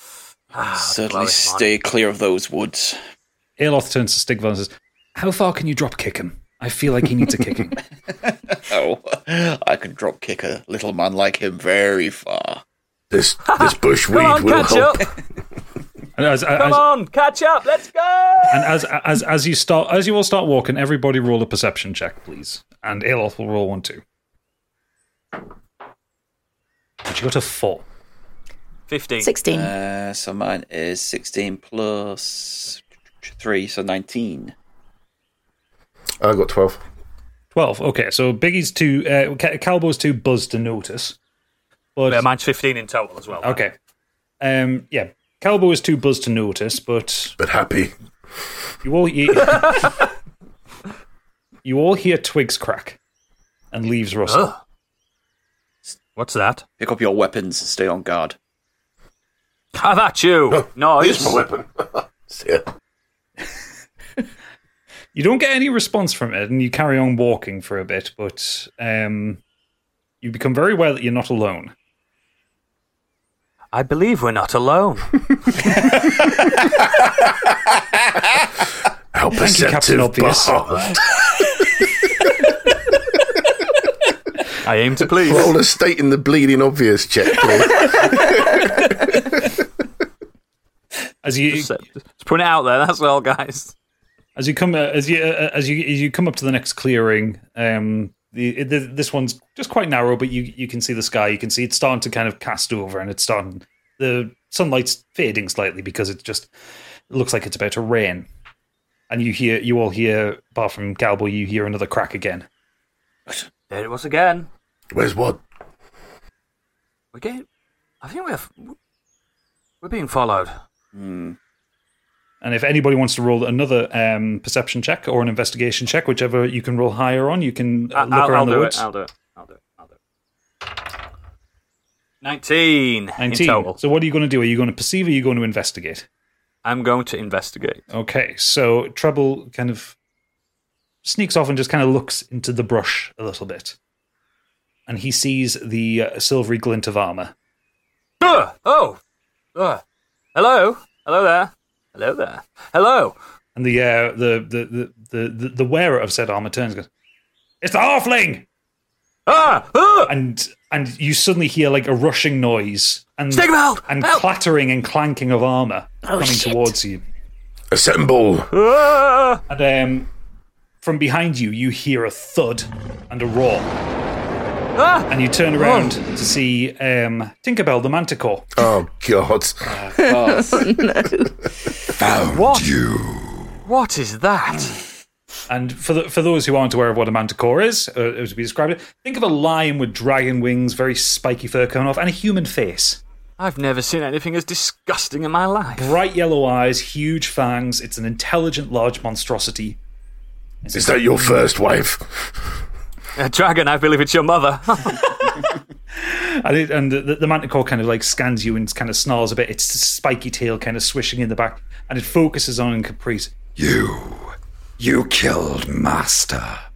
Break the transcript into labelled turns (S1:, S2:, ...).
S1: Certainly
S2: glory,
S1: stay clear of those woods.
S3: Aloth turns to Stigval and says, "How far can you drop kick him? I feel like he needs a kicking."
S1: Oh, I can drop kick a little man like him very far.
S4: This this bush
S2: Come
S4: weed
S2: on,
S4: will
S2: catch
S4: help.
S2: up!
S3: And as,
S2: Come
S3: as,
S2: on, catch up! Let's go!
S3: and as as as you start as you all start walking, everybody roll a perception check, please. And Aloth will roll one too. But you got a four.
S2: Fifteen.
S5: 16.
S1: Uh, so mine is 16 plus 3, so 19.
S4: I got 12.
S3: 12. Okay, so Biggie's two, uh, Ca- Calbo's two buzz to notice. But
S2: Yeah, mine's fifteen in total as well.
S3: Okay. Um. Yeah. Calbo is too buzzed to notice, but
S4: But happy.
S3: you all you, you all hear twigs crack and leaves rustle.
S2: Ugh. What's that?
S1: Pick up your weapons and stay on guard.
S2: Have at
S3: Oh,
S2: you!
S4: Here's
S2: Nice.
S4: my weapon. See ya.
S3: You don't get any response from it, and you carry on walking for a bit, but um, you become very aware that you're not alone.
S2: I believe we're not alone.
S4: How
S3: you, Captain
S4: perceptive
S3: Obvious.
S4: bard.
S2: I aim to please.
S4: Roll a state in the bleeding obvious check, please.
S3: As you
S2: Just just put it out there. That's all, guys.
S3: as you come uh, as you uh, as you as you come up to the next clearing, um, the, the this one's just quite narrow, but you you can see the sky. You can see it's starting to kind of cast over, and it's starting the sunlight's fading slightly because it's just it looks like it's about to rain. And you hear you all hear, apart from Cowboy, you hear another crack again.
S2: There it was again.
S4: Where's what?
S2: We're getting. I think we're. We're being followed.
S3: And if anybody wants to roll another um, perception check or an investigation check, whichever you can roll higher on, you can uh,
S2: I-
S3: look around the
S2: do
S3: woods.
S2: It, I'll do it. I'll do it. I'll do it. 19, in
S3: 19.
S2: total.
S3: So what are you going to do? Are you going to perceive? Or are you going to investigate?
S2: I'm going to investigate.
S3: Okay, so Treble kind of sneaks off and just kind of looks into the brush a little bit. And he sees the uh, silvery glint of armor.
S2: Ugh! Oh! Ugh. Hello? Hello there. Hello there. Hello.
S3: And the uh, the, the, the the the wearer of said armor turns and goes, "It's the halfling!"
S2: Ah! ah!
S3: And and you suddenly hear like a rushing noise and
S2: Take him out!
S3: and
S2: Help! Oh,
S3: clattering and clanking of armor coming
S5: shit.
S3: towards you.
S4: Assemble.
S2: Ah!
S3: And um, from behind you, you hear a thud and a roar,
S2: Ah!
S3: and you turn around to see um, Tinkerbell the Manticore.
S4: Oh, God. Found
S2: What?
S4: you.
S2: What is that?
S3: And for the, for those who aren't aware of what a manticore is, uh, as we described it, think of a lion with dragon wings, very spiky fur coming off, and a human face.
S2: I've never seen anything as disgusting in my life.
S3: Bright yellow eyes, huge fangs. It's an intelligent, large monstrosity.
S4: Is that your first wife?
S2: A dragon, I believe it's your mother.
S3: And, it, and the, the manticore kind of like scans you and kind of snarls a bit. Its spiky tail kind of swishing in the back, and it focuses on Caprice.
S6: You. You killed Master.